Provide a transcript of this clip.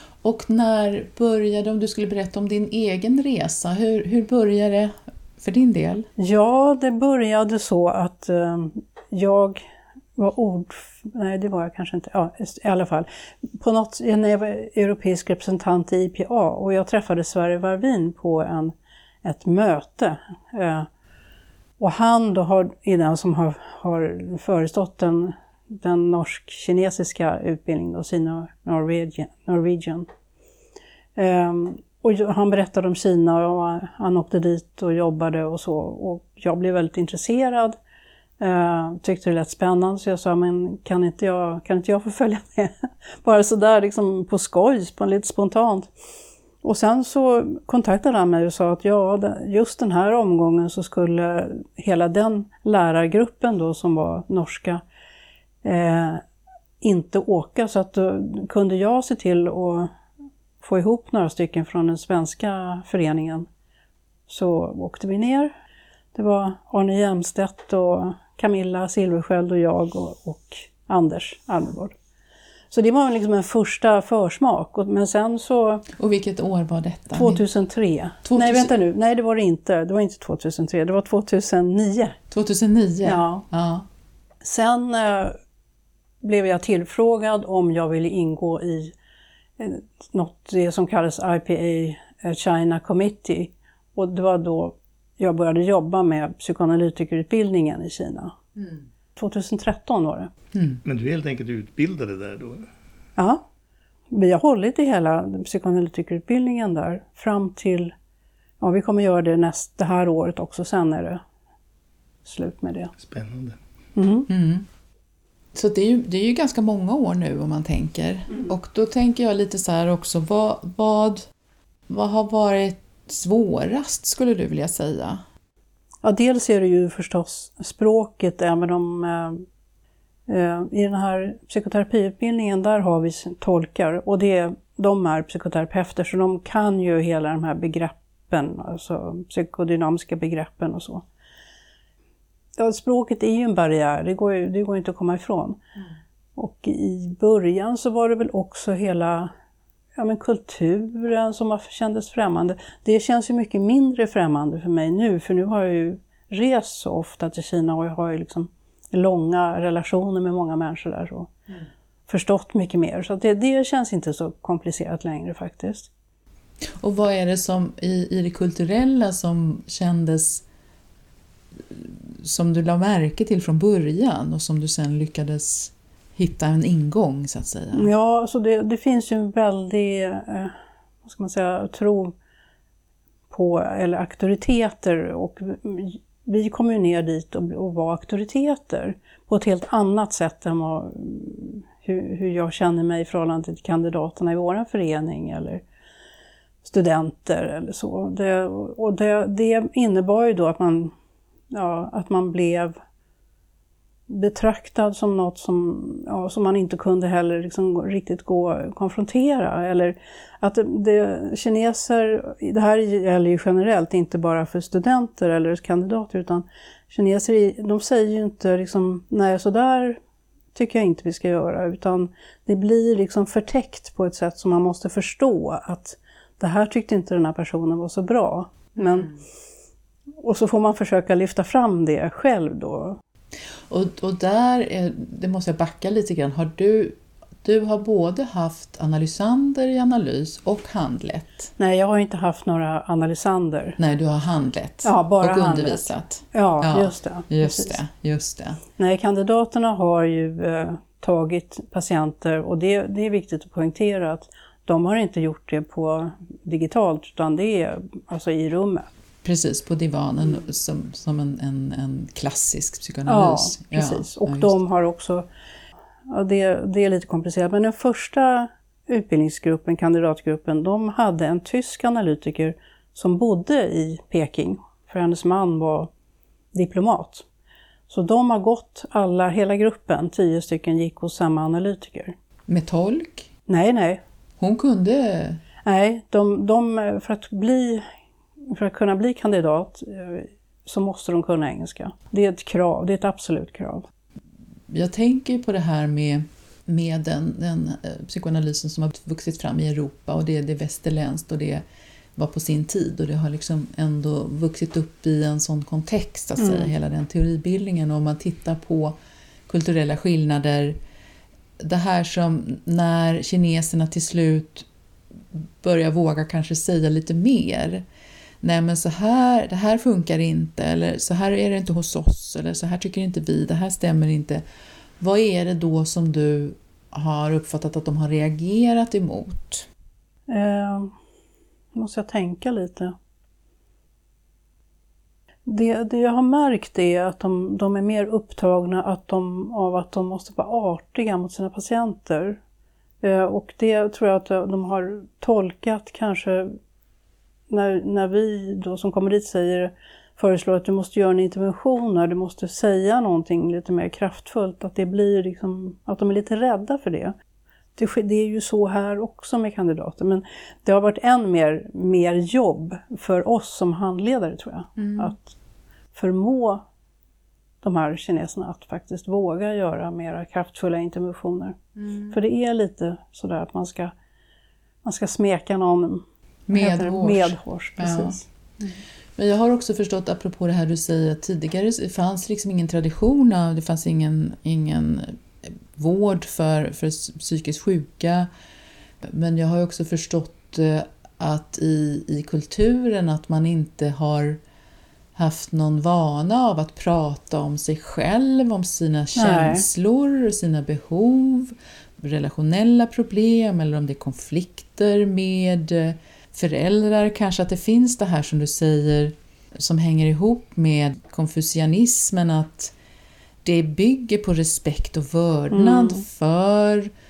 Och när började, om du skulle berätta om din egen resa, hur, hur började det för din del? Ja, det började så att eh, jag var ord... Nej, det var jag kanske inte. Ja, i alla fall. På något, när jag var europeisk representant i IPA och jag träffade Sverre Varvin på en, ett möte. Eh, och han då har, är den som har, har förestått den den norsk-kinesiska utbildningen, då, Sino-Norwegian. Norwegian. Um, och han berättade om Kina och han åkte dit och jobbade och så. Och jag blev väldigt intresserad. Uh, tyckte det lät spännande så jag sa, men kan inte jag, kan inte jag få följa med? Bara sådär liksom på skoj, på lite spontant. Och sen så kontaktade han mig och sa att ja, just den här omgången så skulle hela den lärargruppen då som var norska eh, inte åka så att då kunde jag se till att få ihop några stycken från den svenska föreningen. Så åkte vi ner. Det var Arne Jämstedt och Camilla Silversköld och jag och, och Anders Almegård. Så det var liksom en första försmak. Men sen så... Och vilket år var detta? 2003. 2000... Nej, vänta nu. Nej, det var det inte. Det var inte 2003. Det var 2009. 2009? Ja. ja. Sen eh, blev jag tillfrågad om jag ville ingå i något det som kallas IPA eh, China Committee. Och det var då jag började jobba med psykoanalytikerutbildningen i Kina. Mm. 2013 var det. Mm. Men du är helt enkelt utbildade där då? Ja. Vi har hållit i hela psykoanalytikerutbildningen där fram till, ja vi kommer göra det nästa, det här året också, sen är det slut med det. Spännande. Mm. Så det är, ju, det är ju ganska många år nu om man tänker. Mm. Och då tänker jag lite så här också, vad, vad, vad har varit svårast skulle du vilja säga? Ja, dels är det ju förstås språket, även om eh, eh, i den här psykoterapiutbildningen där har vi tolkar och det, de är psykoterapeuter så de kan ju hela de här begreppen, alltså psykodynamiska begreppen och så. Ja, språket är ju en barriär, det går, det går inte att komma ifrån. Mm. Och i början så var det väl också hela ja, men kulturen som kändes främmande. Det känns ju mycket mindre främmande för mig nu, för nu har jag ju rest så ofta till Kina och jag har ju liksom långa relationer med många människor där. Så. Mm. Förstått mycket mer, så det, det känns inte så komplicerat längre faktiskt. Och vad är det som i, i det kulturella som kändes som du la märke till från början och som du sen lyckades hitta en ingång så att säga? Ja, så det, det finns ju en väldig, eh, vad ska man säga, tro på, eller auktoriteter och vi kom ju ner dit och, och var auktoriteter på ett helt annat sätt än vad, hur, hur jag känner mig i förhållande till kandidaterna i vår förening eller studenter eller så. Det, och det, det innebar ju då att man, ja, att man blev betraktad som något som, ja, som man inte kunde heller liksom riktigt gå och konfrontera. Eller att det, det, kineser, det här gäller ju generellt, inte bara för studenter eller kandidater, utan kineser de säger ju inte liksom, nej sådär tycker jag inte vi ska göra, utan det blir liksom förtäckt på ett sätt som man måste förstå att det här tyckte inte den här personen var så bra. Men, mm. Och så får man försöka lyfta fram det själv då. Och, och där, är, det måste jag backa lite grann, har du du har både haft analysander i analys och handlett. Nej, jag har inte haft några analysander. Nej, du har handlett ja, bara och handlett. undervisat. Ja, ja, just det. Just det, just det. Nej, kandidaterna har ju eh, tagit patienter och det, det är viktigt att poängtera att de har inte gjort det på digitalt utan det är alltså i rummet. Precis, på divanen mm. som, som en, en, en klassisk psykoanalys. Ja, precis. Ja, och ja, de har också, ja, det, det är lite komplicerat, men den första utbildningsgruppen, kandidatgruppen, de hade en tysk analytiker som bodde i Peking, för hennes man var diplomat. Så de har gått, alla, hela gruppen, tio stycken, gick hos samma analytiker. Med tolk? Nej, nej. Hon kunde? Nej, de, de, för att bli för att kunna bli kandidat eh, så måste de kunna engelska. Det är ett krav, det är ett absolut krav. Jag tänker på det här med, med den, den eh, psykoanalysen som har vuxit fram i Europa och det, det är västerländskt och det var på sin tid och det har liksom ändå vuxit upp i en sån kontext, att säga, mm. hela den teoribildningen. Och om man tittar på kulturella skillnader, det här som när kineserna till slut börjar våga kanske säga lite mer nej men så här, det här funkar inte eller så här är det inte hos oss eller så här tycker inte vi, det här stämmer inte. vad är det då som du har uppfattat att de har reagerat emot? Eh, måste jag tänka lite. Det, det jag har märkt är att de, de är mer upptagna att de, av att de måste vara artiga mot sina patienter. Eh, och det tror jag att de har tolkat kanske när, när vi då som kommer dit säger föreslår att du måste göra en intervention här, du måste säga någonting lite mer kraftfullt, att det blir liksom, att de är lite rädda för det. Det, det är ju så här också med kandidater, men det har varit än mer, mer jobb för oss som handledare tror jag. Mm. Att förmå de här kineserna att faktiskt våga göra mera kraftfulla interventioner. Mm. För det är lite sådär att man ska, man ska smeka någon? Medhårs. medhårs. Precis. Men jag har också förstått, apropå det här du säger, att tidigare det fanns liksom ingen tradition av, det fanns ingen, ingen vård för, för psykiskt sjuka. Men jag har också förstått eh, att i, i kulturen att man inte har haft någon vana av att prata om sig själv, om sina känslor, sina behov, relationella problem eller om det är konflikter med eh, föräldrar. Kanske att det finns det här som du säger som hänger ihop med konfucianismen att det bygger på respekt och vördnad Mm. för